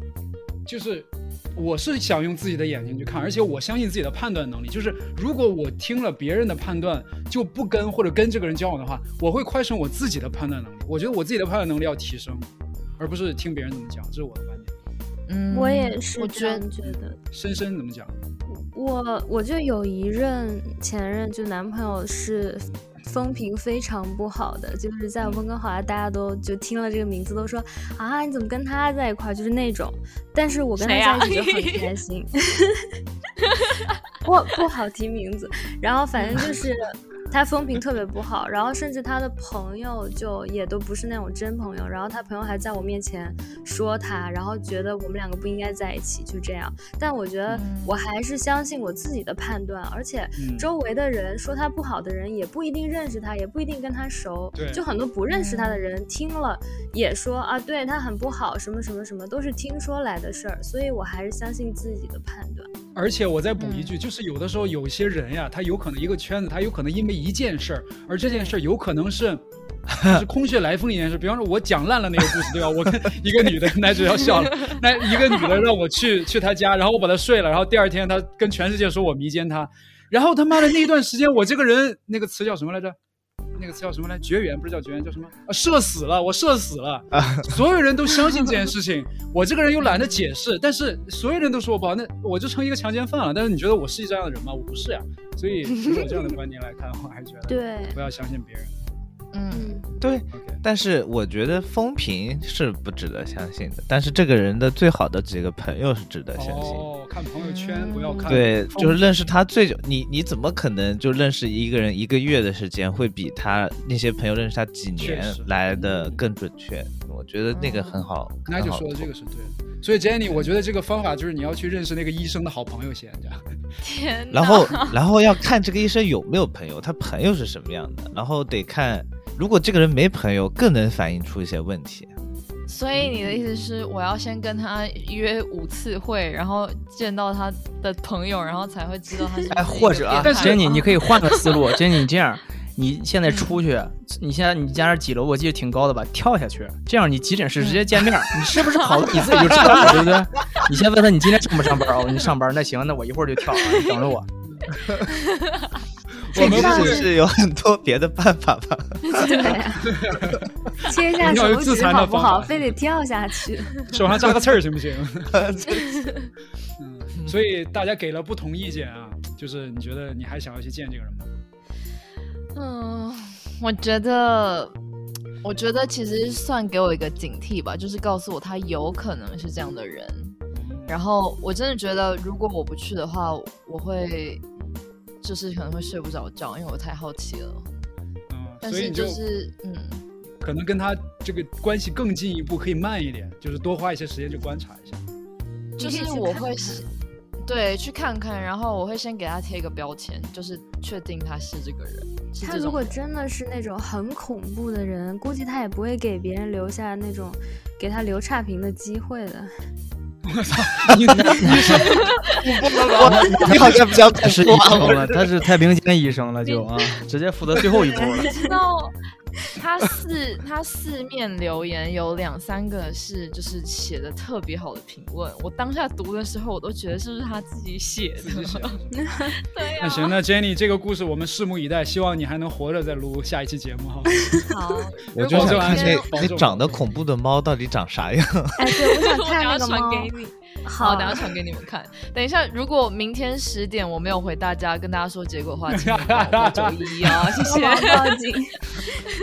就是我是想用自己的眼睛去看，而且我相信自己的判断能力。就是如果我听了别人的判断就不跟或者跟这个人交往的话，我会快升我自己的判断能力。我觉得我自己的判断能力要提升，而不是听别人怎么讲，这是我的观点。嗯，我也是我这觉样得觉得。深深怎么讲？我我就有一任前任，就男朋友是风评非常不好的，就是在温哥华，大家都就听了这个名字都说啊，你怎么跟他在一块儿？就是那种。但是我跟谁他呀在一起就很开心。 不不好提名字，然后反正 就是他风评特别不好，然后甚至他的朋友就也都不是那种真朋友，然后他朋友还在我面前说他，然后觉得我们两个不应该在一起，就这样。但我觉得嗯我还是相信我自己的判断，而且嗯周围的人说他不好的人也不一定认识他，也不一定跟他熟对，嗯就很多不认识他的人听了也说啊，对他很不好，什么什么什么，都是听说来的事儿，所以我还是相信自己的判断。而且我再补一句，就是有的时候有些人呀，他有可能一个圈子，他有可能因为一件事儿，而这件事儿有可能是。 就是空穴来风的一件事，比方说，我讲烂了那个故事，对吧？我跟一个女的，奶只要笑了，那一个女的让我去去她家，然后我把她睡了，然后第二天她跟全世界说我迷奸她，然后他妈的那一段时间，我这个人那个词叫什么来着？那个词叫什么来？绝缘不是叫绝缘，叫什么？啊，社死了，我社死了，所有人都相信这件事情，我这个人又懒得解释，但是所有人都说我不好，那我就成一个强奸犯了。但是你觉得我是这样的人吗？我不是呀、所以从我这样的观点来看，我还是觉得对，不要相信别人。嗯，嗯，对， OK，但是我觉得风评是不值得相信的，但是这个人的最好的几个朋友是值得相信。哦，看朋友圈不要看，对，风就是认识他最久，你你怎么可能就认识一个人一个月的时间，会比他那些朋友认识他几年确实来的更准确？我觉得那个很好，嗯那很就好说的这做个是对的。所以 Jenny，我觉得这个方法就是你要去认识那个医生的好朋友先，这样。 天哪。然后，然后要看这个医生有没有朋友，他朋友是什么样的，然后得看，如果这个人没朋友，更能反映出一些问题。所以你的意思是，我要先跟他约五次会，然后见到他的朋友，然后才会知道他是不是一个嗯哎，或者啊变态 Jenny，你可以换个思路，Jenny，你这样，你现在出去，你现在你家那几楼，我记得挺高的吧，跳下去，这样你急诊室直接见面儿，你是不是好了你自己就知道了，对不对？你先问他你今天上不上班？哦，你上班，那行，那我一会儿就跳了，你等着我。我们其不实是是有很多别的办法吧？对呀、 切一下你要有手自指残的好不方法好？非得跳 下去？手上扎个刺儿行不 行？ 嗯，所以大家给了不同意见啊，就是你觉得你还想要去见这个人吗？嗯，我觉得，我觉得其实算给我一个警惕吧，就是告诉我他有可能是这样的人。然后我真的觉得，如果我不去的话，我会就是可能会睡不着觉，因为我太好奇了。嗯，但所以是你是嗯，可能跟他这个关系更进一步，可以慢一点，就是多花一些时间去观察 一下。就你可以是去我看会看啊是对去看看，然后我会先给他贴一个标签，就是确定他是这个人。是他这如种果人真的是那种很恐怖的人，估计他也不会给别人留下那种给他留差评的机会的。我操，你你说你好像比较他是医生了，他是太平间医生了，就啊，直接负责最后一步了。知道 他四他四面留言有两三个是就是写的特别好的评论，我当下读的时候我都觉得是不是他自己写的？己写的 对啊呀、那行，那 Jenny 这个故事我们拭目以待，希望你还能活着再录下一期节目哈。 好，我就想看这那那长得恐怖的猫到底长啥样。哎，对，我想 我看那等下个传猫。给你。好好，等下传给你们看。等一下，如果明天十点我没有回大家，跟大家说结果的话，请你们九一啊，谢 帮谢。忙报警。